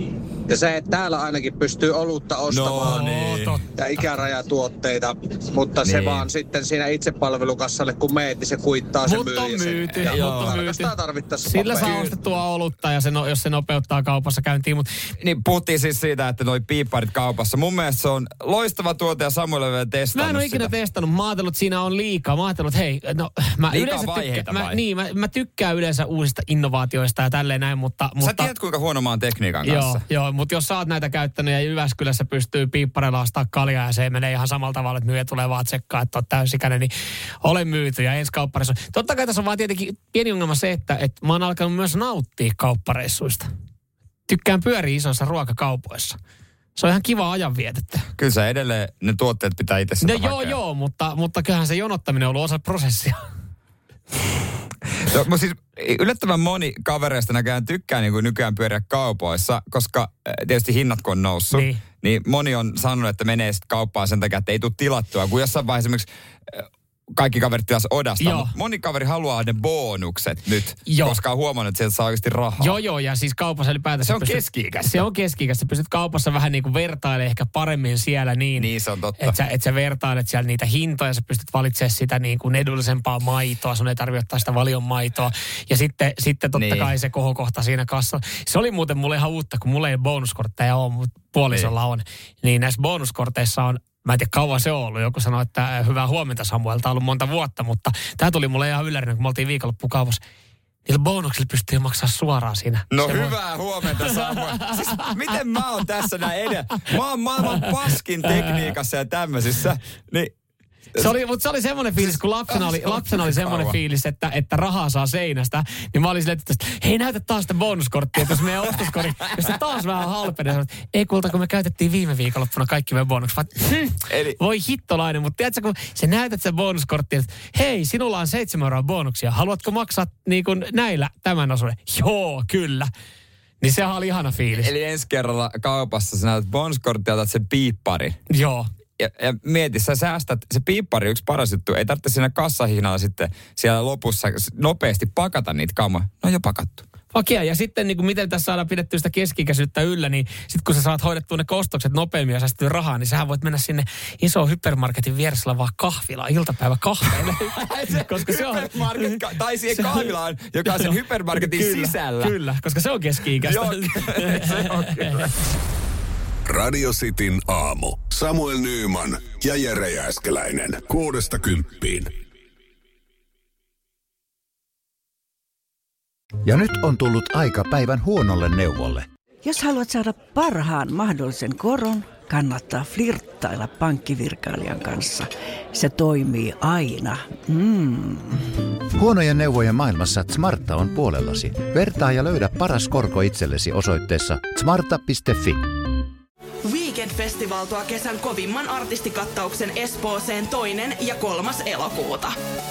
Ja se, että täällä ainakin pystyy olutta ostamaan No niin. ja ikärajatuotteita, mutta niin. Se vaan sitten siinä itsepalvelukassalle, kun meet, niin se kuittaa sen Mut on myyjä sen. myyty, Ja mut on tarkastaa myyty. tarvittaessa Sillä saa ostettua olutta ja se no, jos se nopeuttaa kaupassa käyntiin. Mutta Niin puhuttiin siis siitä, että noi piipparit kaupassa. Mun mielestä se on loistava tuote ja Samuel on vielä testannut Mä en ole ikinä sitä. testannut. Mä ajatellut, että siinä on liikaa. Mä ajatellut, että hei, no mä Liikaa yleensä vaiheita tykkään, mä, niin, mä, mä, tykkään yleensä uusista innovaatioista ja tälleen näin, mutta... Sä mutta tiedät, kuinka huono mä oon tekniikan Joo, kanssa. joo, mutta jos sä oot näitä käyttänyt ja Jyväskylässä pystyy piipparilla ostaa kaljaa ja se menee ihan samalla tavalla, että myyjä tulee vaan tsekkaa, että oot täysikäinen, niin ole myyty ja ensi kauppareissu. Totta kai tässä on vaan tietenkin pieni ongelma se, että, että mä oon alkanut myös nauttia kauppareissuista. Tykkään pyöriä isoissa ruokakaupoissa. Se on ihan kiva ajanvietettä. Kyllä sä edelleen ne tuotteet pitää itse No joo, hakea. joo, mutta, mutta kyllähän se jonottaminen on ollut osa prosessia. No, mutta siis yllättävän moni kavereista näköjään tykkää niin kuin nykyään pyöriä kaupoissa, koska tietysti hinnat kun on noussut, Niin. niin, moni on sanonut, että menee sitten kauppaan sen takia, että ei tule tilattua. Kun jossain vaiheessa esimerkiksi kaikki kaverit tilas Odasta, Joo. mutta moni kaveri haluaa ne bonukset nyt, Joo. koska on huomannut, että sieltä saa oikeasti rahaa. Joo, joo, ja siis kaupassa ylipäätään... Se on pystyt- keski-ikäistä. Se on keski-ikäistä. Sä pystyt kaupassa vähän niin kuin vertailemaan ehkä paremmin siellä niin. Niin, se on totta. Että sä, et sä vertailet siellä niitä hintoja, sä pystyt valitsemaan sitä niin kuin edullisempaa maitoa, sun ei tarvitse ottaa sitä valion maitoa. Ja sitten, sitten totta Niin. kai se kohokohta siinä kassalla. Se oli muuten mulle ihan uutta, kun mulla ei bonuskortteja ole, mutta puolisolla on. Niin näissä bonuskorteissa on Mä en tiedä kauan se on ollut. Joku sanoi, että äh, hyvää huomenta Samuel. Tämä on ollut monta vuotta, mutta tämä tuli mulle ihan yllärinä, kun me oltiin viikonloppukaupassa. Niillä bonuksilla pystyy maksaa suoraan siinä. No Se voi- hyvää huomenta Samuel. Siis miten mä oon tässä näin edellä? Mä oon maailman paskin tekniikassa ja tämmöisissä. Niin Se oli, mutta se oli semmoinen fiilis, kun lapsena oli, lapsena oli semmoinen fiilis, että, että rahaa saa seinästä. Niin mä olin silleen, että hei näytä taas sitä bonuskorttia, että jos meidän ostoskori, jos se taas vähän halpenee. Ei kulta, kun me käytettiin viime viikonloppuna kaikki meidän bonukset. Vaan, hm, Eli- voi hittolainen, mutta tiedätkö, kun sä näytät sen bonuskorttia, että hei, sinulla on seitsemän euroa bonuksia. Haluatko maksaa niin kuin näillä tämän osuuden? Joo, kyllä. Niin sehän oli ihana fiilis. Eli ensi kerralla kaupassa sä näytät bonuskorttia, otat sen piipparin. Joo. Ja, ja mieti, sä säästät, se piippari yksi paras juttu, ei tarvitse siinä kassahihnalla sitten siellä lopussa nopeasti pakata niitä kamoja. Ne on jo pakattu. Okei, ja sitten niin kuin miten tässä saadaan pidettyä sitä keskikäisyyttä yllä, niin sitten kun sä saat hoidettua ne kostokset nopeammin ja säästettyä rahaa, niin sähän voit mennä sinne iso hypermarketin vieressä olevaan kahvilaan iltapäivä kahveille. koska se on... Ka- tai siihen kahvilaan, joka on sen hypermarketin kyllä, sisällä. Kyllä, koska se on keski-ikäistä. Joo, se on kyllä. Radio Cityn aamu. Samuel Nyyman ja Jere Jääskeläinen. Kuudesta kymppiin. Ja nyt on tullut aika päivän huonolle neuvolle. Jos haluat saada parhaan mahdollisen koron, kannattaa flirttailla pankkivirkailijan kanssa. Se toimii aina. Mm. Huonojen neuvojen maailmassa Smarta on puolellasi. Vertaa ja löydä paras korko itsellesi osoitteessa smarta.fi. Weekend Festival tuo kesän kovimman artistikattauksen Espooseen toinen ja kolmas elokuuta.